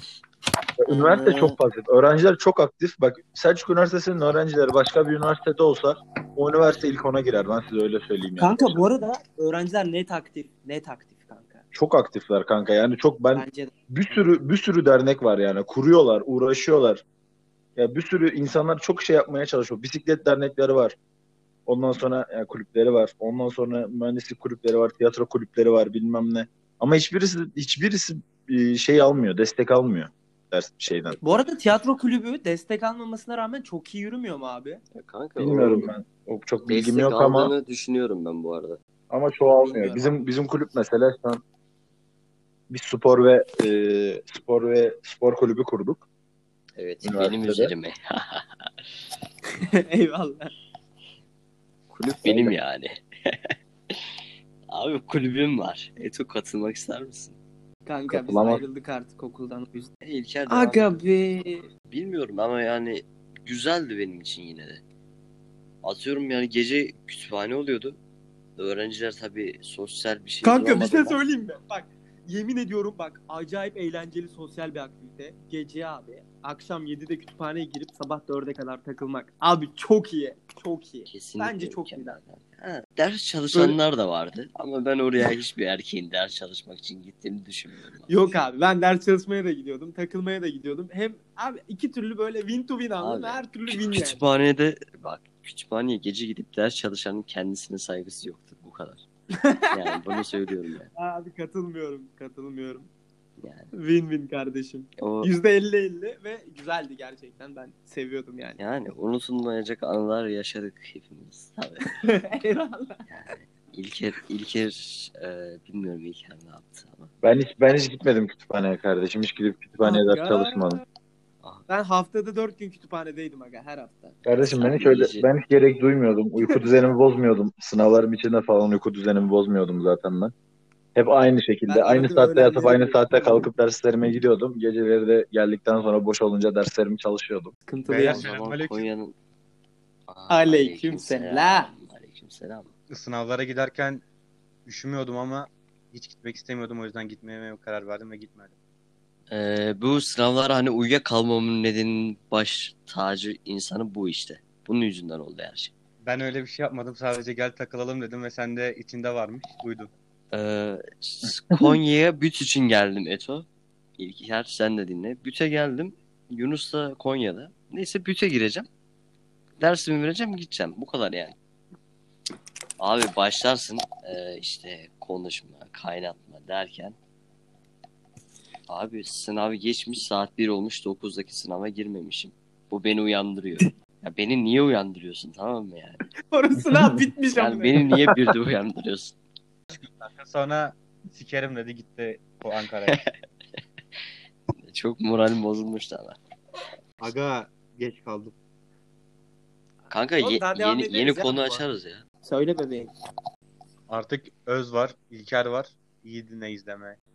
Üniversite Ee. çok pasif. Öğrenciler çok aktif. Bak Selçuk Üniversitesi'nin öğrencileri başka bir üniversitede olsa o üniversite ilk ona girer. Ben size öyle söyleyeyim yani. Kanka bu arada öğrenciler net aktif. Net aktif. Çok aktifler kanka. Yani çok ben Bence de. bir sürü bir sürü dernek var yani. Kuruyorlar, uğraşıyorlar. Ya bir sürü insanlar çok şey yapmaya çalışıyor. Bisiklet dernekleri var. Ondan sonra yani kulüpleri var. Ondan sonra mühendislik kulüpleri var, tiyatro kulüpleri var, bilmem ne. Ama hiçbirisi hiçbirisi e, şey almıyor, destek almıyor ders şeyden. Bu arada tiyatro kulübü destek almamasına rağmen çok iyi yürümüyor mu abi? Ya kanka Bilmiyorum o ben. O çok bilgim destek yok ama düşünüyorum ben bu arada. ama çoğalmıyor. Bilmiyorum. Bizim bizim kulüp mesela şu an bir spor ve e, spor ve spor kulübü kurduk. Evet, Üniversitede. benim üzerime. Eyvallah. Kulüp benim yani. Abi kulübüm var. Eto katılmak ister misin? Kanka biz ayrıldık artık okuldan o yüzden. E, İlker devam Aga be. Bilmiyorum ama yani güzeldi benim için yine de. Atıyorum yani gece kütüphane oluyordu. Öğrenciler tabii sosyal bir şey Kanka bir şey bulamadılar. söyleyeyim mi? Bak yemin ediyorum bak acayip eğlenceli sosyal bir aktivite. Gece abi akşam 7'de kütüphaneye girip sabah 4'e kadar takılmak. Abi çok iyi. Çok iyi. Kesinlikle Bence çok iyi. Ha, ders çalışanlar da vardı ama ben oraya hiçbir erkeğin ders çalışmak için gittiğini düşünmüyorum. Yok abi ben ders çalışmaya da gidiyordum. Takılmaya da gidiyordum. Hem abi iki türlü böyle win to win? Abi, Her türlü win yani. Kütüphanede bak kütüphaneye gece gidip ders çalışanın kendisine saygısı yoktur bu kadar. Yani bunu söylüyorum yani. Abi katılmıyorum. Katılmıyorum. yani. Win win kardeşim. O %50-50 ve güzeldi gerçekten. Ben seviyordum yani. yani unutulmayacak anılar yaşadık hepimiz tabii. Eyvallah. İlker, İlker e, bilmiyorum İlker ne yaptı ama. Ben hiç ben hiç gitmedim kütüphaneye kardeşim. Hiç gidip kütüphaneye ders çalışmadım. Ben haftada 4 gün kütüphanedeydim aga her hafta. Kardeşim ben hiç öyle ben hiç gerek duymuyordum. Uyku düzenimi bozmuyordum. Sınavlarım içinde falan uyku düzenimi bozmuyordum zaten ben. Hep aynı şekilde, Ben aynı saatte yatıp aynı saatte kalkıp derslerime gidiyordum. Geceleri de geldikten sonra boş olunca derslerimi çalışıyordum. Sıkıntılı Selamünaleyküm. Konya'nın... Aa, Aleykümselam. Aleykümselam. Sınavlara giderken üşümüyordum ama hiç gitmek istemiyordum. O yüzden gitmeye karar verdim ve gitmedim. Ee, bu sınavlara hani uyuyakalmamın nedenin baş tacı insanı bu işte. Bunun yüzünden oldu her şey. Ben öyle bir şey yapmadım. Sadece gel takılalım dedim ve sen de içinde varmış. Uydun. Ee, Konya'ya büt için geldim Eto. İlker sen de dinle. Büt'e geldim. Yunus da Konya'da. Neyse Büt'e gireceğim. Dersimi vereceğim gideceğim. Bu kadar yani. Abi başlarsın ee, işte konuşma, kaynatma derken Abi sınav geçmiş saat 1 olmuş 9'daki sınava girmemişim. Bu beni uyandırıyor. Ya beni niye uyandırıyorsun tamam mı yani? Orası bitmiş Yani ama. beni niye bir de uyandırıyorsun? Sonra sikerim dedi gitti o Ankara'ya. Çok moralim bozulmuştu ama. Aga geç kaldım. Kanka Oğlum ye- daha devam yeni ederiz yeni ya konu bu açarız ya. Söyle bebeğim. Artık Öz var, İlker var. İyi dinle izleme.